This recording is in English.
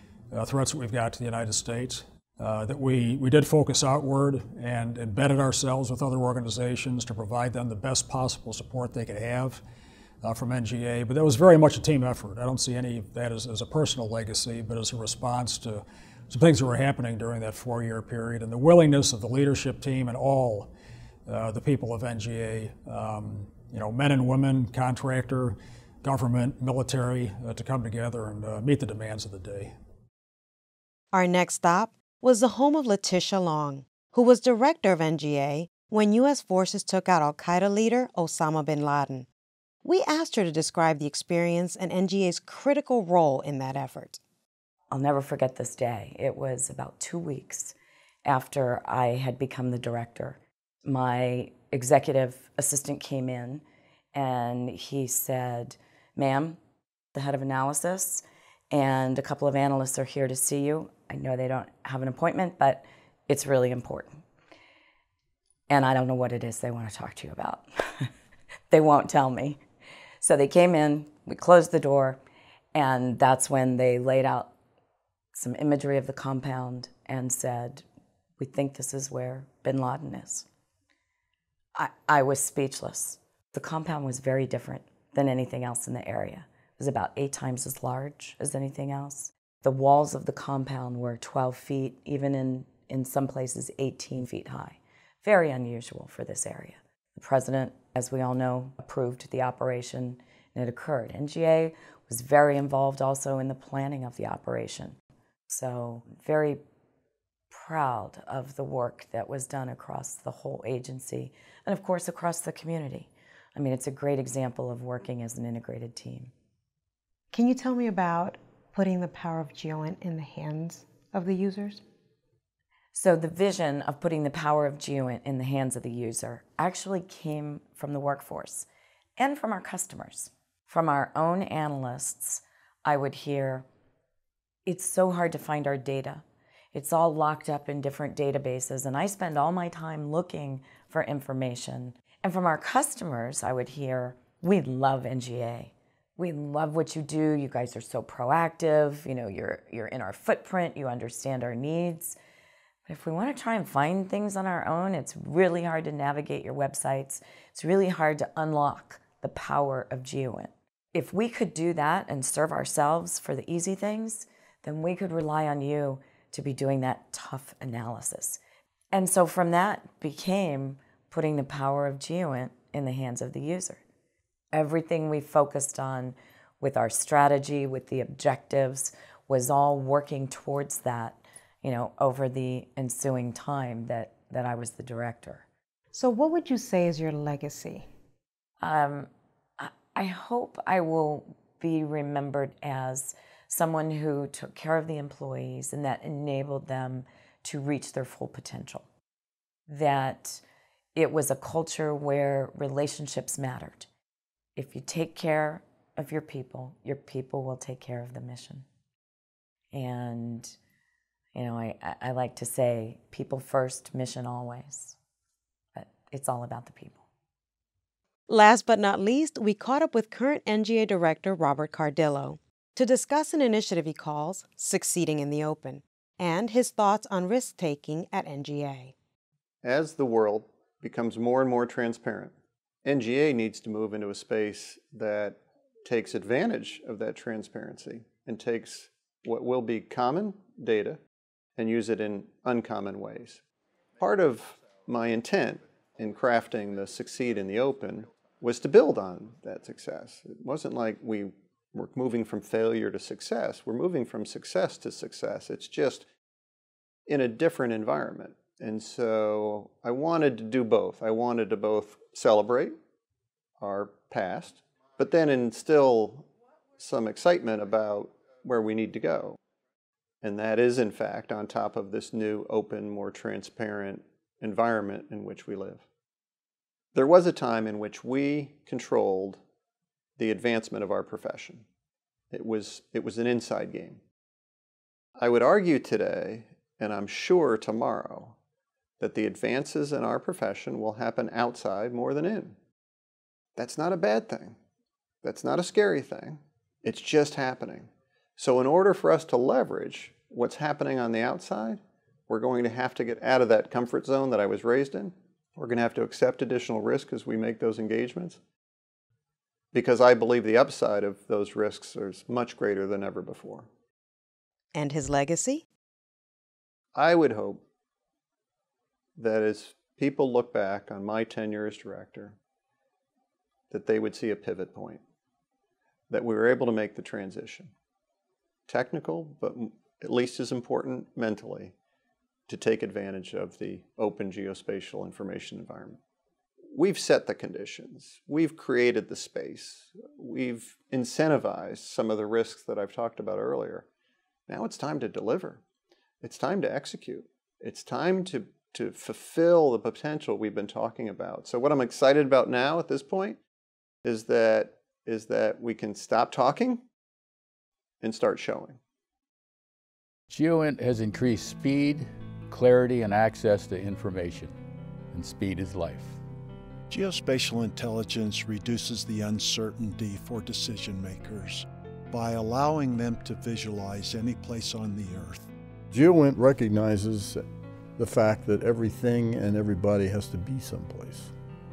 uh, threats that we've got to the United States. Uh, that we, we did focus outward and embedded ourselves with other organizations to provide them the best possible support they could have uh, from NGA. But that was very much a team effort. I don't see any of that as, as a personal legacy, but as a response to some things that were happening during that four year period and the willingness of the leadership team and all uh, the people of NGA, um, you know, men and women, contractor, government, military, uh, to come together and uh, meet the demands of the day. Our next stop was the home of Letitia Long, who was director of NGA when U.S. forces took out Al Qaeda leader Osama bin Laden. We asked her to describe the experience and NGA's critical role in that effort. I'll never forget this day. It was about two weeks after I had become the director. My executive assistant came in and he said, Ma'am, the head of analysis and a couple of analysts are here to see you. I know they don't have an appointment, but it's really important. And I don't know what it is they want to talk to you about. they won't tell me. So they came in, we closed the door, and that's when they laid out some imagery of the compound and said, We think this is where bin Laden is. I, I was speechless. The compound was very different than anything else in the area. It was about eight times as large as anything else. The walls of the compound were 12 feet, even in, in some places 18 feet high. Very unusual for this area. The president, as we all know, approved the operation and it occurred. NGA was very involved also in the planning of the operation. So, very proud of the work that was done across the whole agency and, of course, across the community. I mean, it's a great example of working as an integrated team. Can you tell me about putting the power of GEOINT in the hands of the users? So, the vision of putting the power of GEOINT in the hands of the user actually came from the workforce and from our customers. From our own analysts, I would hear, It's so hard to find our data. It's all locked up in different databases, and I spend all my time looking for information. And from our customers, I would hear, We love NGA we love what you do. You guys are so proactive. You know, you're you're in our footprint. You understand our needs. But if we want to try and find things on our own, it's really hard to navigate your websites. It's really hard to unlock the power of GeoInt. If we could do that and serve ourselves for the easy things, then we could rely on you to be doing that tough analysis. And so from that became putting the power of GeoInt in the hands of the user. Everything we focused on with our strategy, with the objectives, was all working towards that, you know, over the ensuing time that, that I was the director. So, what would you say is your legacy? Um, I, I hope I will be remembered as someone who took care of the employees and that enabled them to reach their full potential. That it was a culture where relationships mattered if you take care of your people, your people will take care of the mission. And, you know, I, I like to say people first, mission always. But it's all about the people. Last but not least, we caught up with current NGA Director Robert Cardillo to discuss an initiative he calls Succeeding in the Open and his thoughts on risk taking at NGA. As the world becomes more and more transparent, NGA needs to move into a space that takes advantage of that transparency and takes what will be common data and use it in uncommon ways. Part of my intent in crafting the Succeed in the Open was to build on that success. It wasn't like we were moving from failure to success. We're moving from success to success. It's just in a different environment. And so I wanted to do both. I wanted to both celebrate our past, but then instill some excitement about where we need to go. And that is, in fact, on top of this new, open, more transparent environment in which we live. There was a time in which we controlled the advancement of our profession. It was, it was an inside game. I would argue today, and I'm sure tomorrow, that the advances in our profession will happen outside more than in. That's not a bad thing. That's not a scary thing. It's just happening. So, in order for us to leverage what's happening on the outside, we're going to have to get out of that comfort zone that I was raised in. We're going to have to accept additional risk as we make those engagements. Because I believe the upside of those risks is much greater than ever before. And his legacy? I would hope that as people look back on my tenure as director, that they would see a pivot point, that we were able to make the transition technical, but at least as important mentally, to take advantage of the open geospatial information environment. We've set the conditions, we've created the space, we've incentivized some of the risks that I've talked about earlier. Now it's time to deliver. It's time to execute. It's time to, to fulfill the potential we've been talking about. So what I'm excited about now at this point is that is that we can stop talking and start showing. GeoInt has increased speed, clarity, and access to information, and speed is life. Geospatial intelligence reduces the uncertainty for decision makers by allowing them to visualize any place on the earth. GeoInt recognizes the fact that everything and everybody has to be someplace.